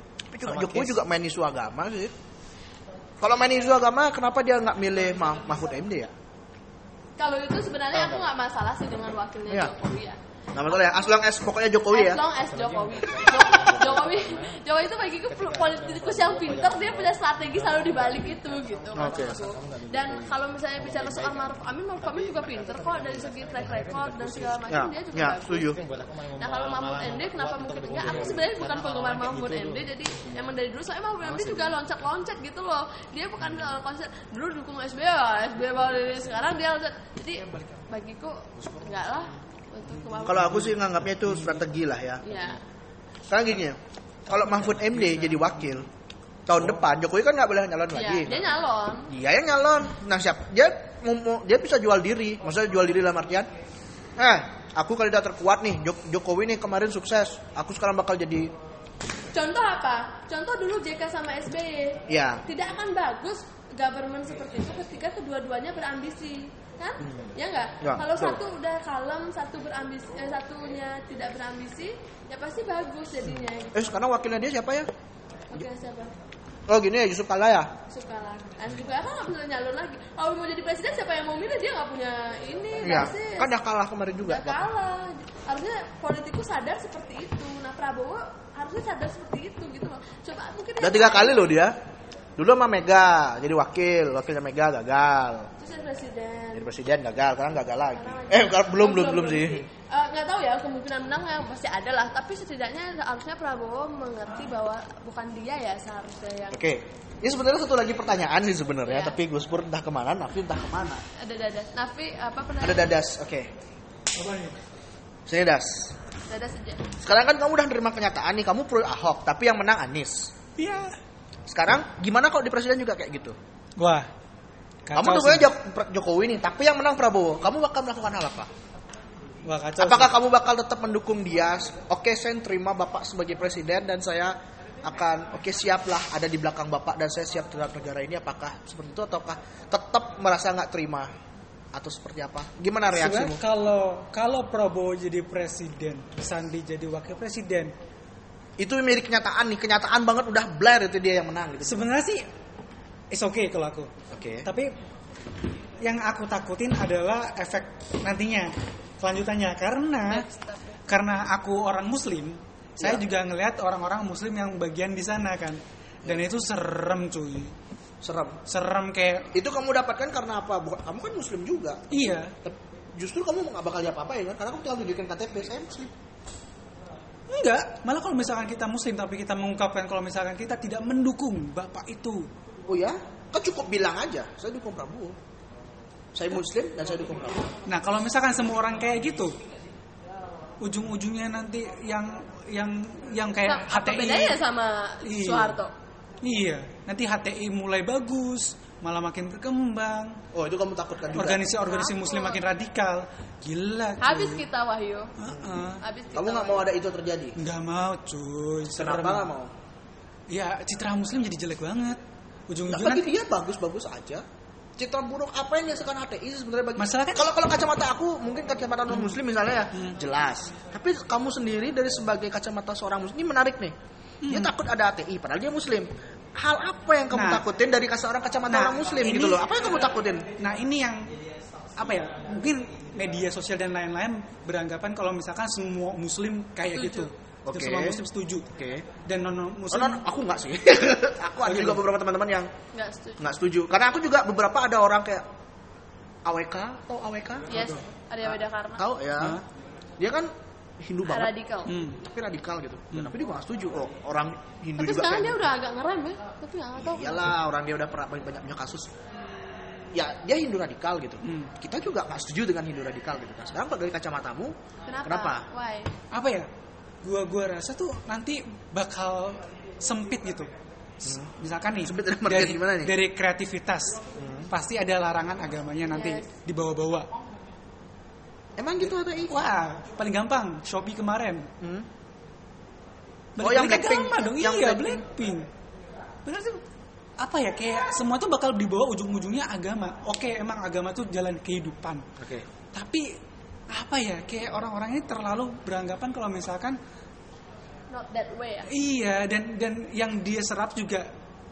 Tapi juga Sama Jokowi case. juga main isu agama sih. Kalau main isu agama, kenapa dia nggak milih Ma- Mahfud MD ya? kalau itu sebenarnya aku nggak masalah sih dengan wakilnya Ah. Iya. Jokowi ya Nah, masalah ya. As long as pokoknya Jokowi ya. As long as Jokowi. Jok- Jokowi, Jokowi itu bagiku pol- politikus yang pintar, dia punya strategi selalu dibalik itu gitu maksudku. Dan kalau misalnya bicara soal Maruf Amin, Maruf Amin juga pintar kok dari segi track record dan segala Ya, macam dia juga ya, bagus. setuju. Buat aku malah Nah kalau Mahfud MD kenapa mungkin enggak? Aku sebenarnya bukan penggemar Mahfud MD jadi emang dari dulu soalnya Mahfud MD juga loncat-loncat gitu loh. Dia bukan kalau konser dulu dukung SBY, ya, SBY baru dari sekarang dia loncat. Jadi bagiku enggak lah untuk ke Mahfud. Kalau aku sih nganggapnya itu strategi lah ya. Ya. Karena gini, kalau Mahfud MD jadi wakil tahun depan, Jokowi kan nggak boleh nyalon Ya, lagi. dia nyalon. Dia yang nyalon. Nah, siap. Dia mau- mau- dia bisa jual diri. Maksudnya jual diri dalam artian, eh, aku kandidat terkuat nih. Jok- Jokowi nih kemarin sukses. Aku sekarang bakal jadi, Contoh apa? Contoh dulu JK sama SBY. ya, Tidak akan bagus government seperti itu ketika kedua-duanya berambisi, kan? Ya enggak? Ya, Kalau betul. satu udah kalem, satu berambisi, eh, satunya tidak berambisi, ya pasti bagus jadinya. eh sekarang wakilnya dia siapa ya? Oke, siapa? Oh gini ya Yusuf Kala ya? Suka lah. Dan juga kan nggak bisa nyalon lagi. Kalau mau jadi presiden siapa yang mau milih dia nggak punya ini, Iya, basis. kan udah kalah kemarin juga. Nggak Iya, kalah. Harusnya politikus sadar seperti itu. Nah Prabowo harusnya sadar seperti itu gitu loh. Coba mungkin Udah yang tiga lain. kali loh dia. Dulu sama Mega, jadi wakil, wakilnya Mega gagal. Terus yang presiden. Jadi presiden gagal, sekarang gagal lagi. Eh, bukan- belum belum belum sih. Eh, nggak tahu ya kemungkinan menang ya, pasti ada lah. Tapi setidaknya harusnya Prabowo mengerti bahwa bukan dia ya seharusnya yang Oke. Ini sebenarnya satu lagi pertanyaan nih sebenarnya, Iya. tapi Gus Pur entah kemana, Nafi entah kemana. ada dadas. Nafi apa pernah Ada Dadas, oke. Sini Das. dadas aja. Sekarang kan kamu udah nerima kenyataan nih, kamu pro Ahok, tapi yang menang Anies. Iya. Sekarang gimana kalau di presiden juga kayak gitu? Wah. Kamu Kacau dukungnya sih. Jok- Jokowi nih, tapi yang menang Prabowo. Kamu bakal melakukan hal apa? Wah, kacau Apakah sih. kamu bakal tetap mendukung dia? Oke, saya terima Bapak sebagai presiden dan saya akan oke siaplah ada di belakang Bapak dan saya siap terhadap negara ini apakah seperti itu ataukah tetap merasa nggak terima atau seperti apa? Gimana Sebenarnya reaksimu? kalau kalau Prabowo jadi presiden, Sandi jadi wakil presiden, Itu mirip kenyataan nih, kenyataan banget udah blur itu dia yang menang gitu. sebenarnya sih it's okay kalau aku. Oke. Tapi yang aku takutin adalah efek nantinya kelanjutannya karena karena aku orang muslim, saya Iya. juga ngelihat orang-orang muslim yang bagian di sana kan. Dan Iya. itu serem cuy. Serem. Serem kayak Itu kamu dapatkan karena apa? Bukan, kamu kan muslim juga. iya, Tep- Justru kamu nggak bakal diapa-apain kan? Karena kamu tinggal tunjukin KTP saya muslim. Enggak, malah kalau misalkan kita muslim tapi kita mengungkapkan kalau misalkan kita tidak mendukung bapak itu. Oh ya? Kan cukup bilang aja, saya dukung Prabowo. Saya muslim dan saya dukung Prabowo. Nah, kalau misalkan semua orang kayak gitu, ujung-ujungnya nanti yang yang yang Eh, kayak Sa- Nah, apa HTI. bedanya sama Iya. Soeharto? Iya, nanti HTI mulai bagus, malah makin berkembang. Oh, itu kamu takutkan juga. Organisasi-organisasi muslim Takut. makin radikal. Gila. cuy. Habis gitu. kita Wahyu. Heeh. Habis kita. kamu nggak mau ada itu terjadi. Nggak mau cuy. Serem. Kenapa nggak mau? Ya, citra muslim jadi jelek banget. Nah, Ujung-ujungnya bagi nanti- dia bagus-bagus aja. Citra buruk apa yang dihasilkan HTI sih sebenarnya bagi Masalah kan- Hmm. kalau kalau kacamata aku mungkin kacamata non muslim misalnya ya jelas tapi kamu sendiri dari sebagai kacamata seorang muslim ini menarik nih dia takut ada HTI padahal dia muslim hal apa yang kamu Hmm. Nah. takutin dari kasa orang kacamata Nah, orang muslim ini- gitu loh apa yang kamu takutin Nah, ini yang apa ya? Mungkin media sosial dan lain-lain beranggapan kalau misalkan semua muslim kayak gitu. Oke. Semua muslim setuju. Dan non Oh, muslim non, aku nggak sih aku ada Oh, juga gitu. beberapa teman-teman yang Nggak setuju. nggak setuju karena aku juga beberapa ada orang kayak AWK oh AWK Yes, Arya Beda Karma. tahu ya Hah? dia kan Hindu banget Radikal. Hmm. tapi radikal gitu Dan tapi dia gak setuju oh, orang Hindu Tapi juga sekarang kayak dia udah agak ngerem ya. Tapi nggak tahu. iyalah orang dia udah pernah banyak, banyak punya kasus ya dia Hindu radikal gitu Hmm. kita juga gak setuju dengan Hindu radikal gitu nah, sekarang kalau dari kacamatamu Kenapa? kenapa? Why? apa ya gua gua rasa tuh nanti bakal sempit gitu S- misalkan nih Hmm. Sempit dalam artian dari, gimana nih? Hmm. dari kreativitas pasti ada larangan agamanya nanti Yes. dibawa-bawa emang gitu ada i wah paling gampang Shopee kemarin Hmm? balik Oh, yang balik Blackpink. agama dong Yang iya Blackpink. Blackpink benar tuh apa ya kayak semua tuh bakal dibawa ujung-ujungnya agama oke emang agama tuh jalan kehidupan oke tapi apa ya kayak orang-orang ini terlalu beranggapan kalau misalkan Not that way ya. Iya, dan dan yang dia serap juga